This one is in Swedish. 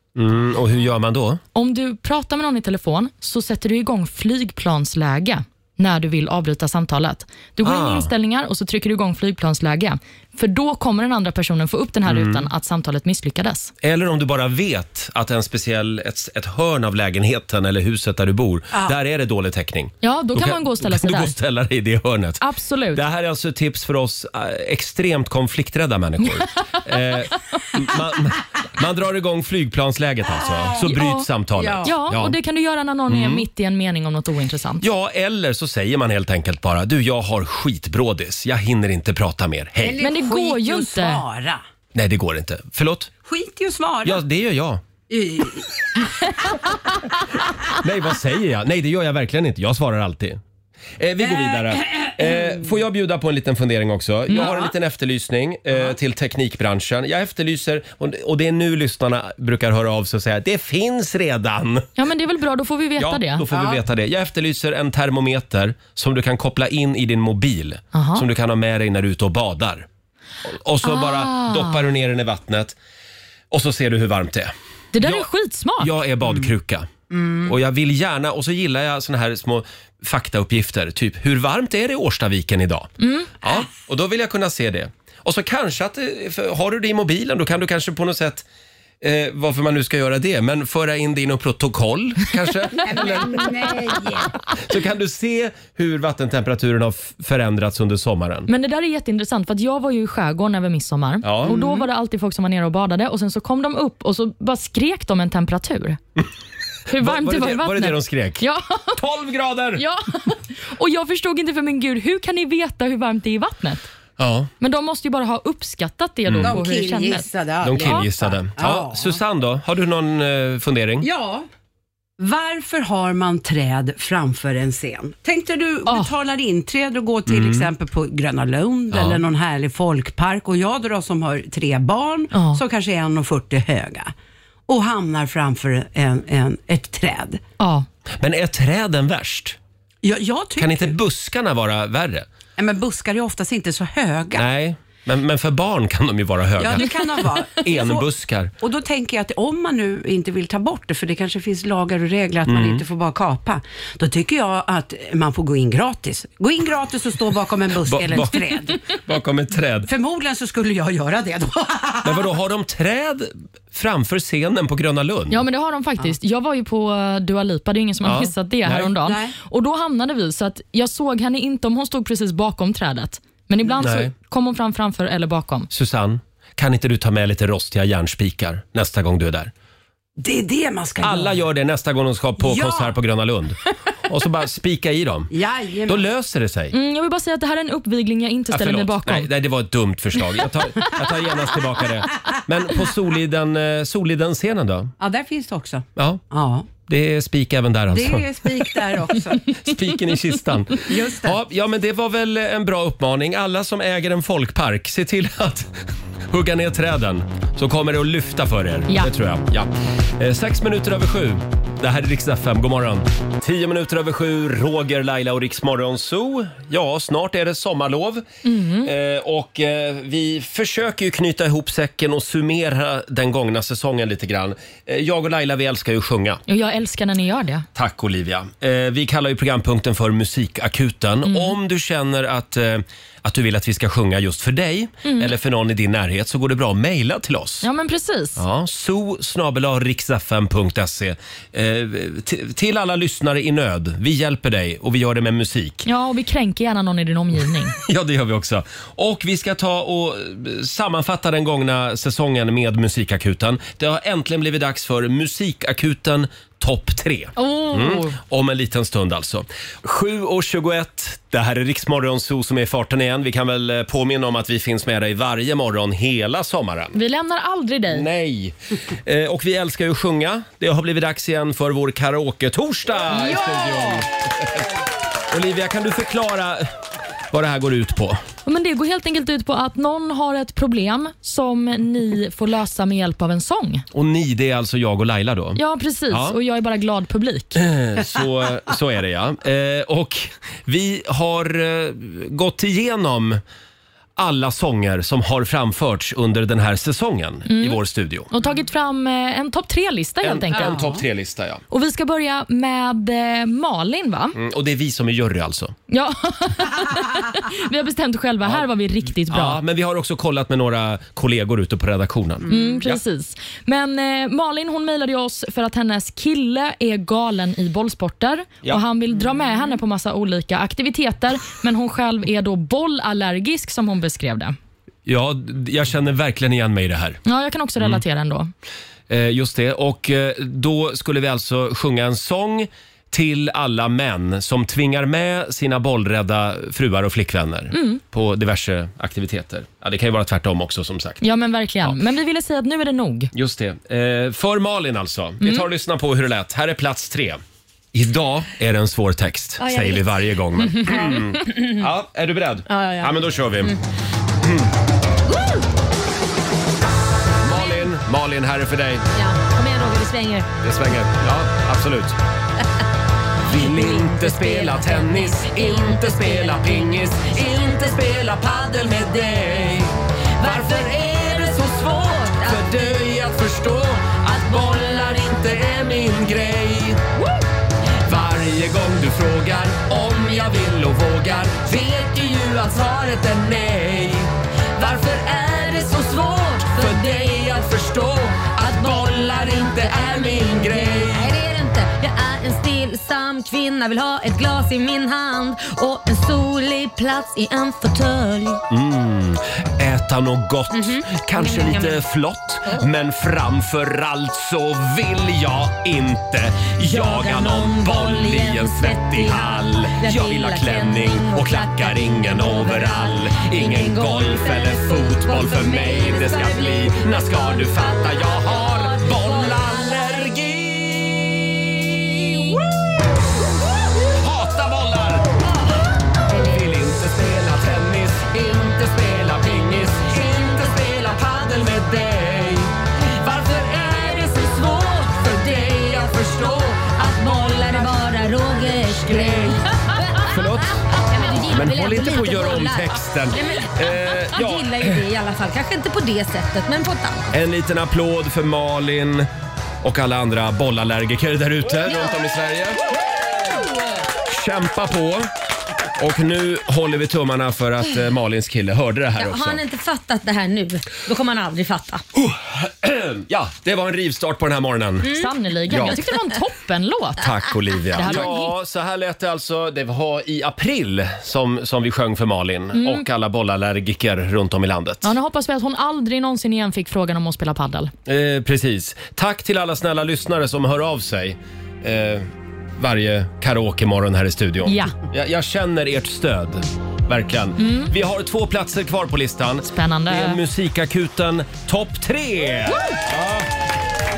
Mm, och hur gör man då? Om du pratar med någon i telefon så sätter du igång flygplansläge. när du vill avbryta samtalet. Du går in Ah. i inställningar och så trycker du igång flygplansläge. För då kommer den andra personen få upp den här Mm. rutan att samtalet misslyckades. Eller om du bara vet att en speciell, ett, ett hörn av lägenheten eller huset där du bor, där är det dålig täckning. Ja, då, kan man gå och ställa då sig kan du gå där. och ställa dig i det hörnet. Absolut. Det här är alltså ett tips för oss eh, extremt konflikträdda människor. eh, man, man drar igång flygplansläget alltså, så bryts Ja. samtalet. Ja. Ja, och det kan du göra när någon är mitt i en mening om något ointressant. Mm. Ja, eller så säger man helt enkelt bara du, jag har skitbrådis. Jag hinner inte prata mer. Hej. Eller Men det skit går i ju att inte. Svara. Nej, det går inte. Förlåt? Skit i att svara. Ja, det gör jag. I- Nej, vad säger jag? Nej, det gör jag verkligen inte. Jag svarar alltid. Eh, vi går vidare. Eh, får jag bjuda på en liten fundering också? Jag har en liten efterlysning eh, till teknikbranschen. Jag efterlyser, och och det är nu lyssnarna brukar höra av sig och säga det finns redan. Ja, men det är väl bra, då får vi veta Ja, det. då får vi veta det. Jag efterlyser en termometer som du kan koppla in i din mobil. Aha. Som du kan ha med dig när du är ute och badar. Och- Och så Ah. bara doppar du ner den i vattnet och så ser du hur varmt det är. Det där är Ja. skitsmart. Jag är badkruka. Och jag vill gärna, och så gillar jag såna här små faktauppgifter. Typ, hur varmt är det i Årstaviken idag? Ja, och då vill jag kunna se det. Och så kanske att, det- för har du det i mobilen, då kan du kanske på något sätt Eh, varför man nu ska göra det, men föra in det i något protokoll kanske? Eller- så kan du se hur vattentemperaturen har f- förändrats under sommaren. Men det där är jätteintressant för att jag var ju i skärgården över midsommar Ja. Mm. och då var det alltid folk som var nere och badade och sen så kom de upp och så bara skrek de en temperatur. Hur varmt var, det det var i det, vattnet. var det det de skrek? Ja, 12 grader! ja. Och jag förstod inte för min gud, hur kan ni veta hur varmt det är i vattnet? Ja. Men de måste ju bara ha uppskattat det då Mm. De på hur det kändes. killgissade. De aldrig. killgissade. Ja. Ja. Susanne då, har du någon eh, fundering? Ja. Varför har man träd framför en scen? Tänk dig du Ah. betalar inträde och går till Mm. exempel på Gröna Lund eller någon härlig folkpark och jag då som har tre barn Ja. som kanske är 1,40 höga och hamnar framför en, en, ett träd. Ja. Men är träden värst? Jag, jag tycker... Kan inte buskarna vara värre? Nej, men buskar är oftast inte så höga. Nej, men, men för barn kan de ju vara Ja, höga. det kan de vara. Enbuskar. Och då tänker jag att om man nu inte vill ta bort det, för det kanske finns lagar och regler att man inte får bara kapa, då tycker jag att man får gå in gratis. Gå in gratis och stå bakom en buske Ba- eller ba- ett träd. Bakom ett träd. Förmodligen så skulle jag göra det då. Men vadå, har de träd framför scenen på Gröna Lund? Ja, men det har de faktiskt. Jag var ju på eh, Dua Lipa, det är ingen som Ja. har missat det Nej. häromdagen. Nej. Och då hamnade vi, så att jag såg henne inte om hon stod precis bakom trädet. Men ibland Nej. så kom hon fram framför eller bakom. Susanne, kan inte du ta med lite rostiga järnspikar nästa gång du är där? Det är det man ska Alla göra. gör det nästa gång de ska på Ja. konsert på Gröna Lund. Och så bara spika i dem. Jajamän. Då löser det sig. Mm, jag vill bara säga att det här är en uppvigling jag inte Ja, ställer mig förlåt. bakom. Nej, nej, det var ett dumt förslag. Jag tar, jag tar genast tillbaka det. Men på Soliden, eh, Soliden-scenen då? Ja, där finns det också. Ja, Ja, det är spik även där det alltså. är spik där också. Spiken i kistan. Just det. Ja, ja, men det var väl en bra uppmaning. Alla som äger en folkpark, se till att hugga ner träden så kommer det att lyfta för er. Ja. Det tror jag. Ja. Eh, sex minuter över sju. Det här är riksdag 5. God morgon. Tio minuter över sju, Roger, Laila och Riks Morgonzoo. Ja, snart är det sommarlov. Mhm. Eh, och eh, vi försöker ju knyta ihop säcken och summera den gångna säsongen lite grann. Eh, jag och Laila, vi älskar ju att sjunga. Och jag älskar när ni gör det. Tack Olivia. Eh, vi kallar ju programpunkten för Musikakuten. Om du känner att, eh, att du vill att vi ska sjunga just för dig eller för någon i din närhet så går det bra att mejla till oss. Ja. Ja, men precis. so eh, t- Till alla lyssnare i nöd, vi hjälper dig och vi gör det med musik. Ja, och vi kränker gärna någon i din omgivning. Ja, det gör vi också. Och vi ska ta och eh, sammanfatta den gångna säsongen med Musikakuten. Det har äntligen blivit dags för Musikakuten topp 3. Oh. Mm. Om en liten stund alltså. 7.21, det här är Riksmorgon Zoo som är i farten igen. Vi kan väl eh, påminna om att vi finns med dig varje morgon hela sommaren. Vi lämnar aldrig dig. Nej! Eh, och vi älskar ju att sjunga. Det har blivit dags igen för vår karaoke-torsdag i studion. Olivia, kan du förklara vad det här går ut på? Men Det går helt enkelt ut på att någon har ett problem som ni får lösa med hjälp av en sång. Och ni, det är alltså jag och Laila då? Ja, precis. Ja. Och jag är bara glad publik. Så, så är det ja. Eh, och vi har eh, gått igenom alla sånger som har framförts under den här säsongen i vår studio. Mm. Och tagit fram eh, en topp tre-lista helt En, enkelt. en topp tre-lista, ja. Och vi ska börja med eh, Malin va? Mm, och det är vi som är jury alltså. Ja. vi har bestämt själva, här var vi riktigt bra. Ja, men vi har också kollat med några kollegor ute på redaktionen. Mm, precis. Men eh, Malin hon mejlade ju oss för att hennes kille är galen i bollsporter Ja. och han vill dra med henne på massa olika aktiviteter men hon själv är då bollallergisk som hon beskrev det. Ja, d- jag känner verkligen igen mig i det här. Ja, jag kan Mm. också relatera ändå. Eh, just det. Och eh, då skulle vi alltså sjunga en sång till alla män som tvingar med sina bollrädda fruar och flickvänner på diverse aktiviteter. Ja, det kan ju vara tvärtom också som sagt. Ja, men verkligen. Men vi ville säga att nu är det nog. Just det. Eh, för Malin alltså. Vi Mm. tar och lyssnar på hur det lät. Här är plats tre. Idag är det en svår text, jag säger vi vet. varje gång. Men... Mm. ja, är du beredd? Ja, ja, Mm. ja. men då kör vi. Mm. Malin, Malin, här är för dig. Ja, kom igen Roger, vi svänger. Det svänger. Ja, absolut. Vill inte spela tennis, inte spela pingis, inte spela paddel med dig. Varför är det så svårt för dig att förstå att bollar inte är min grej? Varje gång du frågar om jag vill och vågar vet du ju att svaret är nej. Varför är det så svårt för dig att förstå att bollar inte är min grej? Nej, det är det inte. Jag är en stillsam kvinna, vill ha ett glas i min hand och en solig plats i en fåtölj. Mm. Äta något gott, kanske Mm, lite mm. flott. Men framför allt så vill jag inte jaga någon boll i en svettig hall. Jag vill ha klänning och klackar, ingen overall. Ingen golf eller fotboll för mig det ska bli. När ska du fatta, jag har bollallergi. Hata bollar! Vill inte spela tennis, inte spela pingis, inte spela padel med dig. Varför är det så svårt för dig att förstå att Bollar är bara Rogers grej. Förlåt? Ja, men du gillar Men väl håll ändå inte på att lite göra om bollar? texten. Nej, men, Eh, han ja. gillar ju det i alla fall. Kanske inte på det sättet, men på ett annat. En liten applåd för Malin och alla andra bollallergiker där ute runt om i Sverige. Kämpa på! Och nu håller vi tummarna för att eh, Malins kille hörde det här Ja, också. har han inte fattat det här nu, då kommer han aldrig fatta. Ja, det var en rivstart på den här morgonen. Sannerligen. Mm. Ja. Jag tyckte det var en toppenlåt. Tack Olivia. Mm. Det här var en ja, så här lät det alltså. Det var i april som, som vi sjöng för Malin och alla bollallergiker runt om i landet. Mm. Ja, nu hoppas vi att hon aldrig någonsin igen fick frågan om att spela paddel. Eh, precis. Tack till alla snälla lyssnare som hör av sig. Eh, varje karaoke-morgon här i studion. Ja. Mm. Jag, jag känner ert stöd. Verkligen. Vi har två platser kvar på listan. Spännande. Det är Musikakuten topp tre. Ja.